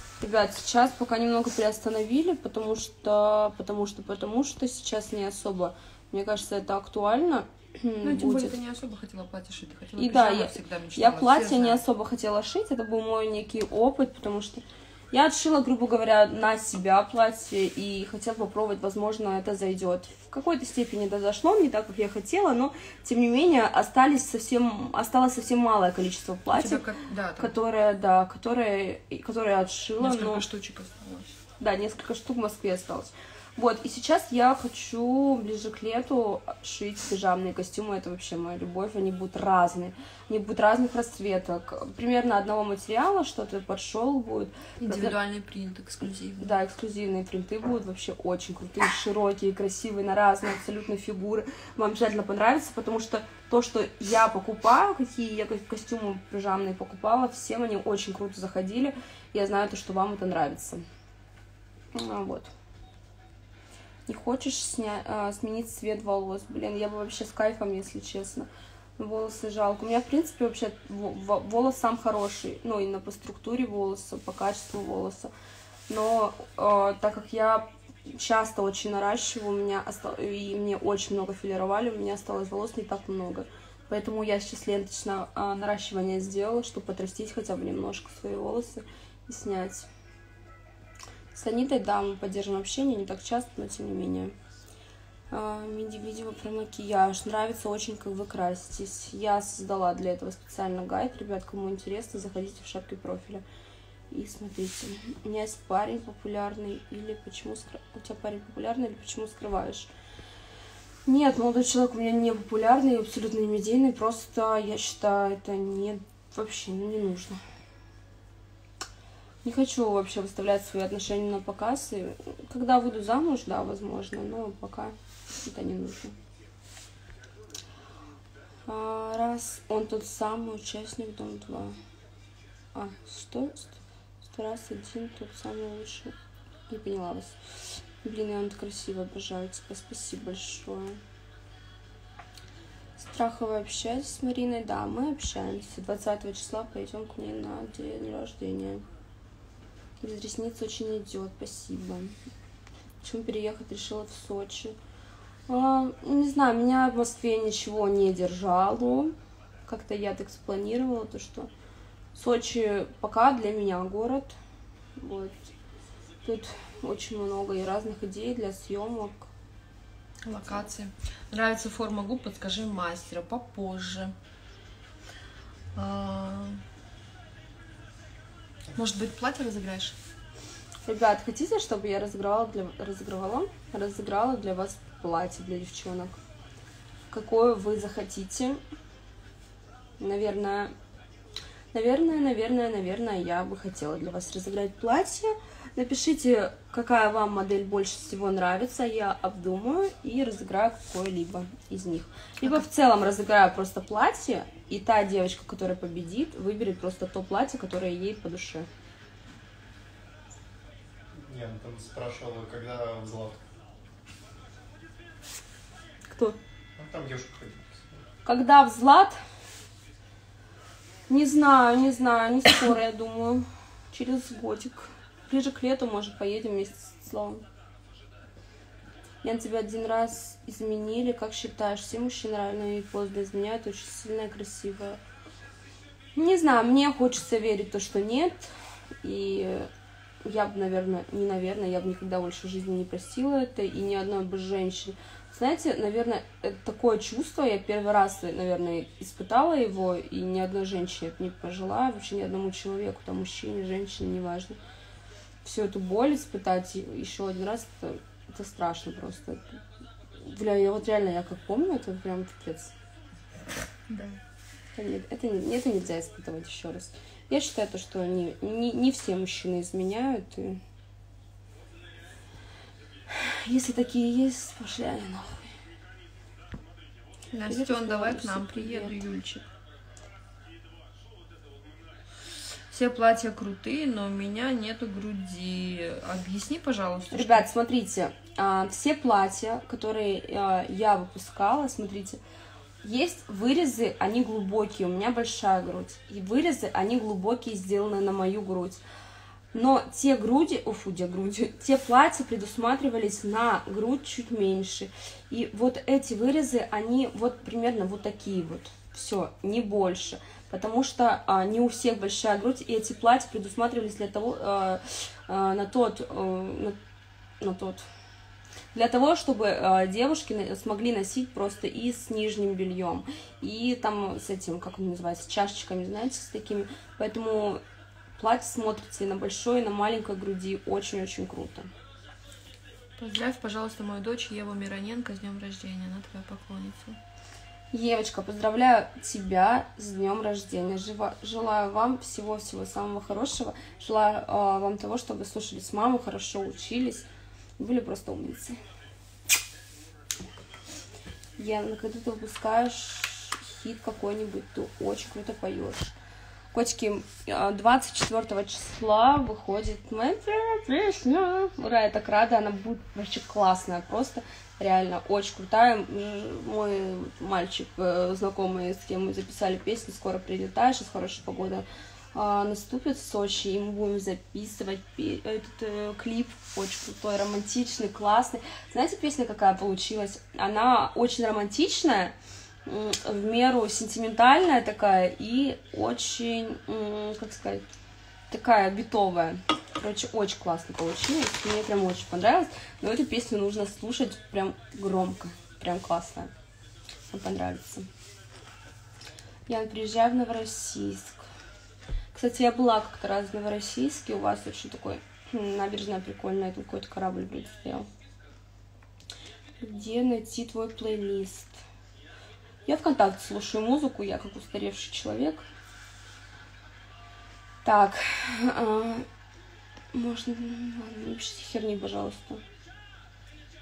Ребят, сейчас пока немного приостановили, потому что, потому что, потому что сейчас не особо, мне кажется, это актуально Ну, тем более, будет. ты не особо хотела платье шить, ты хотела И да, я- всегда мечтала. Я все платье не знают. особо хотела шить, это был мой некий опыт, потому что я отшила, грубо говоря, на себя платье и хотела попробовать, возможно, это зайдет. Какой-то степени это зашло, не так, как я хотела, но, тем не менее, остались совсем, осталось совсем малое количество платьев, как- да, там которое, да, которое, которое я отшила, несколько но... штучек осталось. Да, несколько штук в Москве осталось. Вот, и сейчас я хочу ближе к лету шить пижамные костюмы. Это вообще моя любовь. Они будут разные. Они будут разных расцветок. Примерно одного материала, что-то под шел будет. Индивидуальный принт, эксклюзивный. Да, эксклюзивные принты будут вообще очень крутые, широкие, красивые, на разные абсолютно фигуры. Вам обязательно понравится, потому что то, что я покупаю, какие я ко- костюмы пижамные покупала, всем они очень круто заходили. Я знаю то, что вам это нравится. А, Вот. Не хочешь сня... а, сменить цвет волос? Блин, я бы вообще с кайфом, если честно. Волосы жалко. У меня, в принципе, вообще во- во- волос сам хороший. Ну, именно по структуре волоса, по качеству волоса. Но э, так как я часто очень наращиваю, у меня оста- и мне очень много филировали, у меня осталось волос не так много. Поэтому я сейчас ленточное а, наращивание сделала, чтобы отрастить хотя бы немножко свои волосы и снять. С Анитой, да, мы поддерживаем общение, не так часто, но тем не менее. А, Миди-видео про макияж. Нравится очень, как вы краситесь. Я создала для этого специально гайд. Ребят, кому интересно, заходите в шапки профиля. И смотрите, у меня есть парень популярный, или почему скры- у тебя парень популярный, или почему скрываешь? Нет, молодой человек у меня не популярный, абсолютно не медийный, просто я считаю, это не вообще ну, не нужно. Не хочу вообще выставлять свои отношения на показ. И когда выйду замуж, да, возможно, но пока это не нужно. А, раз он тот самый участник Дом 2. А, что? Сто раз один тот самый лучший. Не поняла вас. Блин, я он красиво обожаю тебя. Спасибо большое. Страховая общаетесь с Мариной? Да, мы общаемся. 20 числа пойдем к ней на день рождения. Без ресниц очень идет, спасибо. Почему переехать решила в Сочи? А, не знаю, меня в Москве ничего не держало. Как-то я так спланировала, то что Сочи пока для меня город. Вот. Тут очень много и разных идей для съемок. Локации. Нравится форма губ, подскажи мастера попозже. А, Может быть, платье разыграешь? Ребят, хотите, чтобы я разыграла для, разыгрывала, разыграла для вас платье для девчонок? Какое вы захотите? Наверное, наверное, наверное, наверное, я бы хотела для вас разыграть платье. Напишите, какая вам модель больше всего нравится, я обдумаю и разыграю какое-либо из них. Либо в целом разыграю просто платье, и та девочка, которая победит, выберет просто то платье, которое ей по душе. Я ну, там спрашивала, когда в Злат. Кто? Ну, там девушка ходит. Когда взлад? Не знаю, не знаю, не скоро, я думаю. Через годик. Ближе к лету, может, поедем вместе с Славом. Я на тебя один раз изменили. Как считаешь, все мужчины равны и поздно изменяют? Очень сильная, красивая. Не знаю, мне хочется верить то, что нет. И я бы, наверное, не наверное, я бы никогда больше в жизни не простила это. И ни одной бы женщины. Знаете, наверное, это такое чувство, я первый раз, наверное, испытала его, и ни одной женщине это не пожелаю, вообще ни одному человеку, там, мужчине, женщине, неважно. Всю эту боль испытать еще один раз, это, это страшно просто. Бля, я вот реально, я как помню, это прям пипец. Да. Это, не- это, это нельзя испытывать еще раз. Я считаю, то, что не, не, не все мужчины изменяют. И... Если такие есть, пошли они нахуй. Настен, давай к нам. Приеду, Юльчик. Все платья крутые, но у меня нету груди. Объясни, пожалуйста. Ребят, смотрите, а, все платья, которые а, я выпускала, смотрите, есть вырезы, они глубокие, у меня большая грудь, и вырезы, они глубокие, сделаны на мою грудь. Но те груди, уфу, где груди, те платья предусматривались на грудь чуть меньше. И вот эти вырезы, они вот примерно вот такие вот. Все, не больше. Потому что а, не у всех большая грудь, и эти платья предусматривались для того, а, а, на тот, э, на, на тот, для того, чтобы э, девушки смогли носить просто и с нижним бельем, и там с этим, как он называется, чашечками, знаете, с такими. Поэтому платье смотрится и на большой, и на маленькой груди очень-очень круто. Поздравь, пожалуйста, мою дочь Еву Мироненко с днем рождения. Она твоя поклонница. Евочка, поздравляю тебя с днем рождения. Жива- Желаю вам всего-всего самого хорошего. Желаю э, вам того, чтобы слушались маму, хорошо учились, были просто умницей. Яна, когда ты выпускаешь хит какой-нибудь, ты очень круто поешь. Котики, э, 24 числа выходит моя песня. Ура, я так рада, она будет вообще классная, просто реально очень крутая. Мой мальчик, э, знакомый, с кем мы записали песню, скоро прилетает, сейчас хорошая погода а, наступит в Сочи, и мы будем записывать этот э, клип очень крутой, романтичный, классный. Знаете, песня какая получилась? Она очень романтичная, в меру сентиментальная такая и очень, как сказать, такая битовая. Короче, очень классно получилось. Мне прям очень понравилось. Но эту песню нужно слушать прям громко. Прям классно. Вам понравится. Я приезжаю в Новороссийск. Кстати, я была как-то раз в Новороссийске. У вас очень такой хм, набережная прикольная. Тут какой-то корабль вроде стоял. Где найти твой плейлист? Я ВКонтакте слушаю музыку, я как устаревший человек. Так, а, можно... Ладно, не пишите херни, пожалуйста.